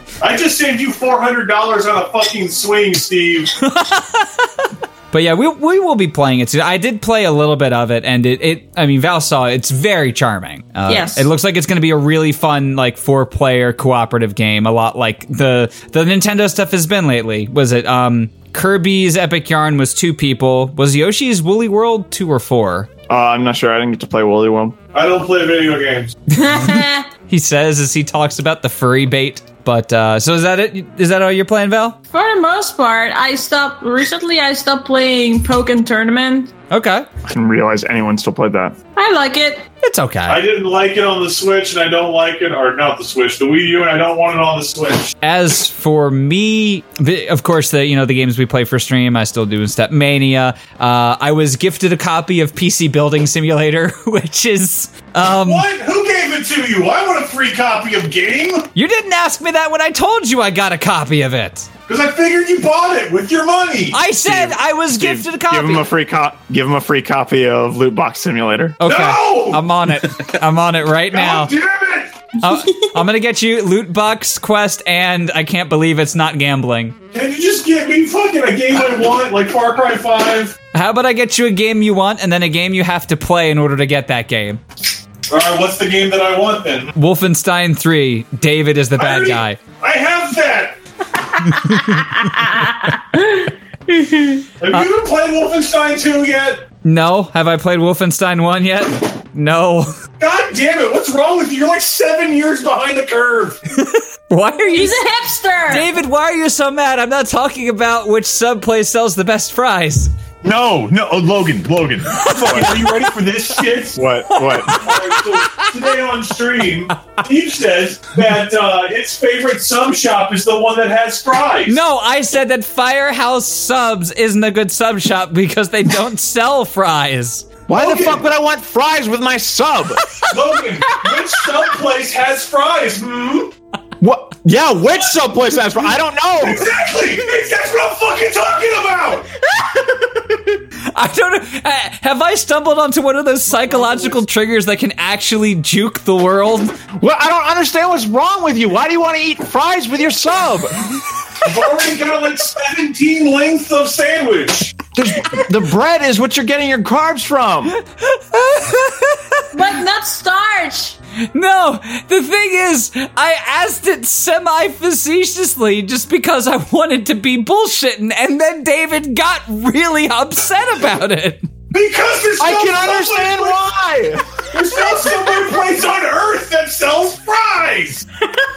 I just saved you four hundred dollars on a fucking swing, Steve. But yeah, we we will be playing it soon. I did play a little bit of it, and it, it I mean, Val saw it. it's very charming. Uh, Yes. it looks like it's going to be a really fun like four player cooperative game, a lot like the the Nintendo stuff has been lately. Was it um Kirby's Epic Yarn was two people? Was Yoshi's Woolly World two or four? Uh, I'm not sure. I didn't get to play Woolly World. I don't play video games. He says as he talks about the furry bait. But uh, so is that it? Is that all you're playing, Val? For the most part, I stopped recently. I stopped playing Pokken Tournament. Okay, I didn't realize anyone still played that. I like it. it's okay. I didn't like it on the Switch, and I don't like it, or not the Switch, the Wii U, and I don't want it on the Switch. As for me, the, of course, the you know the games we play for stream, I still do in Step Mania. Uh, I was gifted a copy of PC Building Simulator, which is um, What? Who gave it to you? I want a free copy of game you didn't ask me that when I told you I got a copy of it. because I figured you bought it with your money. I said I was gifted a Give- Give copy. him a free co- Give him a free copy of Loot Box Simulator. okay, No! I'm on it. I'm on it right now. God Oh, damn it! I'm, I'm gonna get you loot box quest, and I can't believe it's not gambling. Can you just get me fucking a game I want, like Far Cry Five? How about I get you a game you want, and then a game you have to play in order to get that game? All right, what's the game that I want then? Wolfenstein 3. David is the I bad already- guy. I have that. have you even played Wolfenstein 2 yet? No. Have I played Wolfenstein 1 yet? No. God damn it! What's wrong with you? You're like seven years behind the curve. Why are you. He's a hipster. David, why are you so mad? I'm not talking about which sub place sells the best fries. No, no, oh, Logan, Logan. Fucking, are you ready for this shit? What? What? Alright, so today on stream, Steve says that uh, its favorite sub shop is the one that has fries. No, I said that Firehouse Subs isn't a good sub shop because they don't sell fries. Why Okay. the fuck would I want fries with my sub? Logan, which sub place has fries? Hmm? what? Yeah, which sub place has fries? I don't know. Exactly! That's what I'm fucking talking about! I don't know. uh, Have I stumbled onto one of those psychological triggers that can actually juke the world? Well, I don't understand what's wrong with you. Why do you want to eat fries with your sub? I've already got like 17 lengths of sandwich. There's, the bread is what you're getting your carbs from. But not starch. No, the thing is, I asked it semi facetiously just because I wanted to be bullshitting, and then David got really upset about it. Because there's I no can subway understand place- why. There's no subway place on earth that sells fries.